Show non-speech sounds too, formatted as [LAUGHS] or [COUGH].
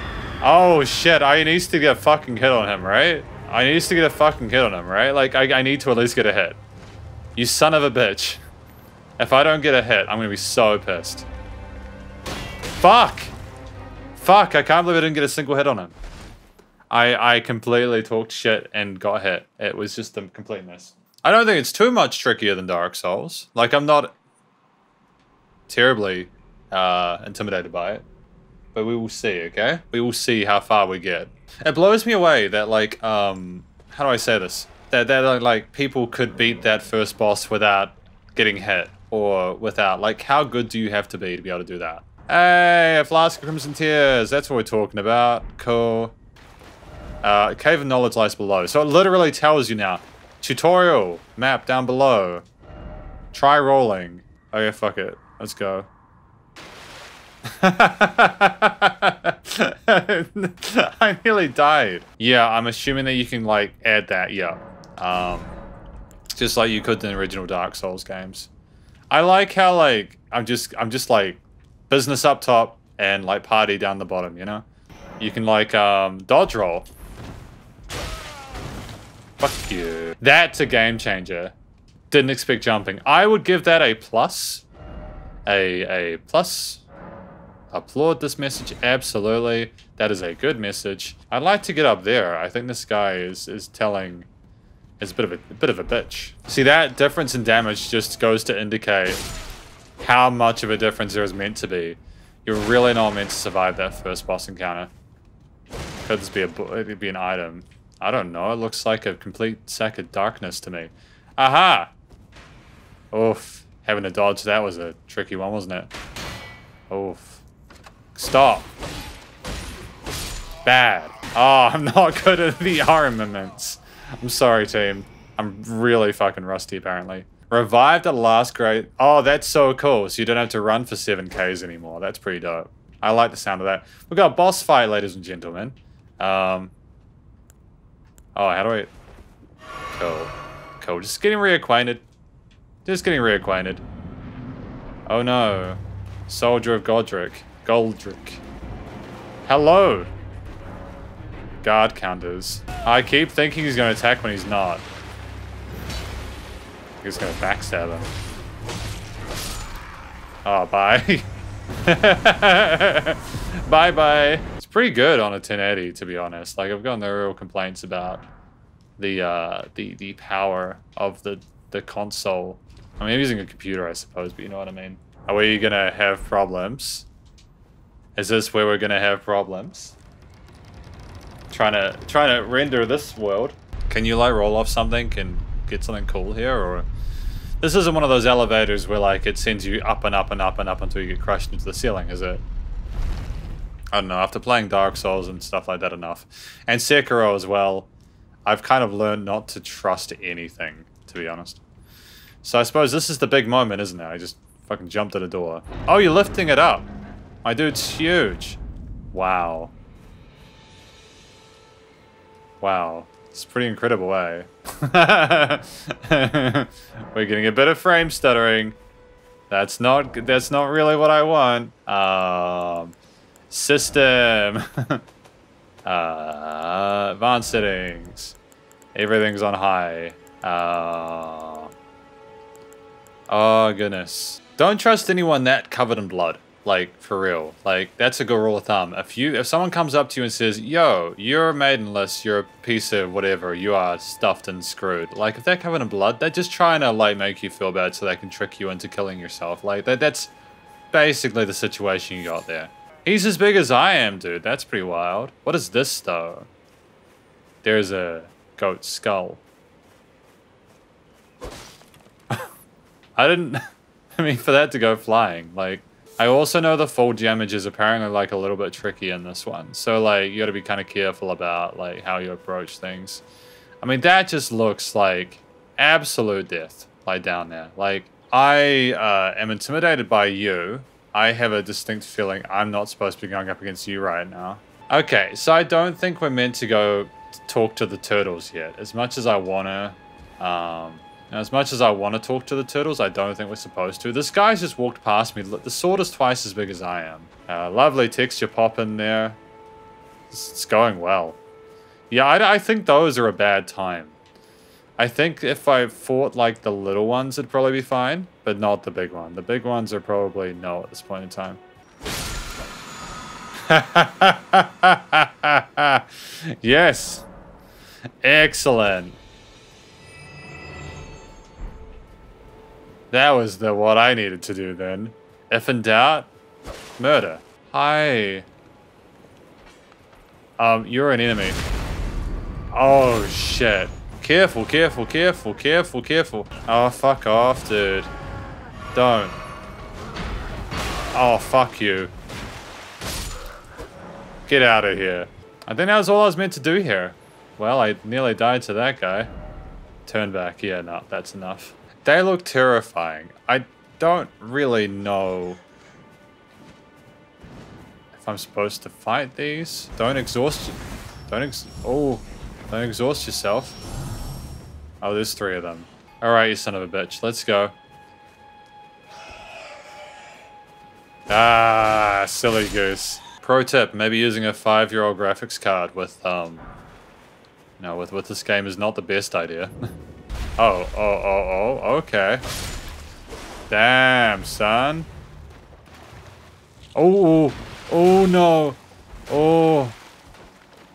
Oh, shit. I need to get a fucking hit on him, right? I need to get a fucking hit on him, right? Like, I, I need to at least get a hit. You son of a bitch. If I don't get a hit, I'm gonna be so pissed. Fuck! Fuck, I can't believe I didn't get a single hit on him. I, I completely talked shit and got hit. It was just a complete mess. I don't think it's too much trickier than Dark Souls. Like, I'm not terribly uh, intimidated by it. But we will see, okay? We will see how far we get. It blows me away that, like, um... How do I say this? That, that like, people could beat that first boss without getting hit. Or without, like, how good do you have to be to be able to do that? Hey, a flask of Crimson Tears. That's what we're talking about. Cool. Uh, Cave of Knowledge lies below. So it literally tells you now. Tutorial. Map down below. Try rolling. Yeah, fuck it. Let's go. [LAUGHS] I nearly died. Yeah, I'm assuming that you can, like, add that, yeah. Um, just like you could in the original Dark Souls games. I like how, like, I'm just, I'm just, like, business up top and like party down the bottom, you know? You can like um, dodge roll. Fuck you. That's a game changer. Didn't expect jumping. I would give that a plus. A, a plus. Applaud this message, absolutely. That is a good message. I'd like to get up there. I think this guy is, is telling is a bit of a, a bit of a bitch. See that difference in damage just goes to indicate how much of a difference there is meant to be. You're really not meant to survive that first boss encounter. Could this be a it be an item? I don't know. It looks like a complete sack of darkness to me. Aha! Oof. Having to dodge that was a tricky one, wasn't it? Oof. Stop. Bad. Oh, I'm not good at the armaments. I'm sorry, team. I'm really fucking rusty, apparently. Revived at last great. Oh, that's so cool. So you don't have to run for 7Ks anymore. That's pretty dope. I like the sound of that. We've got a boss fight, ladies and gentlemen. Um, oh, how do I... Cool. Cool. Just getting reacquainted. Just getting reacquainted. Oh no. Soldier of Godrick. Goldrick. Hello. Guard counters. I keep thinking he's going to attack when he's not. He's gonna backstab him. Oh, [LAUGHS] bye. Bye-bye. It's pretty good on a 1080, to be honest. Like, I've got no real complaints about the uh, the the power of the the console. I mean, I'm using a computer, I suppose, but you know what I mean. Are we gonna have problems? Is this where we're gonna have problems? Trying to trying to render this world. Can you like roll off something and get something cool here, or this isn't one of those elevators where like it sends you up and up and up and up until you get crushed into the ceiling, is it? I don't know. After playing Dark Souls and stuff like that enough, and Sekiro as well, I've kind of learned not to trust anything, to be honest. So I suppose this is the big moment, isn't it? I just fucking jumped at a door. Oh, you're lifting it up. My dude's huge. Wow. Wow. It's pretty incredible, eh? [LAUGHS] We're getting a bit of frame stuttering. That's not that's not really what I want. Um, system. [LAUGHS] uh, advanced settings. Everything's on high. Uh, oh goodness. Don't trust anyone that covered in blood. Like, for real. Like, that's a good rule of thumb. If you, if someone comes up to you and says, yo, you're maidenless, you're a piece of whatever, you are stuffed and screwed. Like, if they're covered in blood, they're just trying to, like, make you feel bad so they can trick you into killing yourself. Like, that, that's basically the situation you got there. He's as big as I am, dude. That's pretty wild. What is this, though? There's a goat skull. [LAUGHS] I didn't... [LAUGHS] I mean, for that to go flying, like... I also know the fall damage is apparently like a little bit tricky in this one. So like you got to be kind of careful about like how you approach things. I mean that just looks like absolute death like down there. Like I uh, am intimidated by you. I have a distinct feeling I'm not supposed to be going up against you right now. Okay, so I don't think we're meant to go talk to the turtles yet. As much as I want to, um, as much as I want to talk to the turtles, I don't think we're supposed to. This guy's just walked past me. The sword is twice as big as I am. Uh, lovely texture pop in there. It's, it's going well. Yeah, I, I think those are a bad time. I think if I fought like the little ones, it'd probably be fine, but not the big one. The big ones are probably no at this point in time. [LAUGHS] yes. Excellent. That was the what I needed to do then. If in doubt, murder. Hi. Um, you're an enemy. Oh, shit. Careful, careful, careful, careful, careful. Oh, fuck off, dude. Don't. Oh, fuck you. Get out of here. I think that was all I was meant to do here. Well, I nearly died to that guy. Turn back. Yeah, no, that's enough. They look terrifying. I don't really know if I'm supposed to fight these. Don't exhaust. Don't ex oh, don't exhaust yourself. Oh, there's three of them. Alright, you son of a bitch. Let's go. Ah, silly goose. Pro tip, maybe using a five-year-old graphics card with, um... No, with, with this game is not the best idea. [LAUGHS] Oh, oh, oh, oh, okay. Damn, son. Oh, oh, oh no. Oh.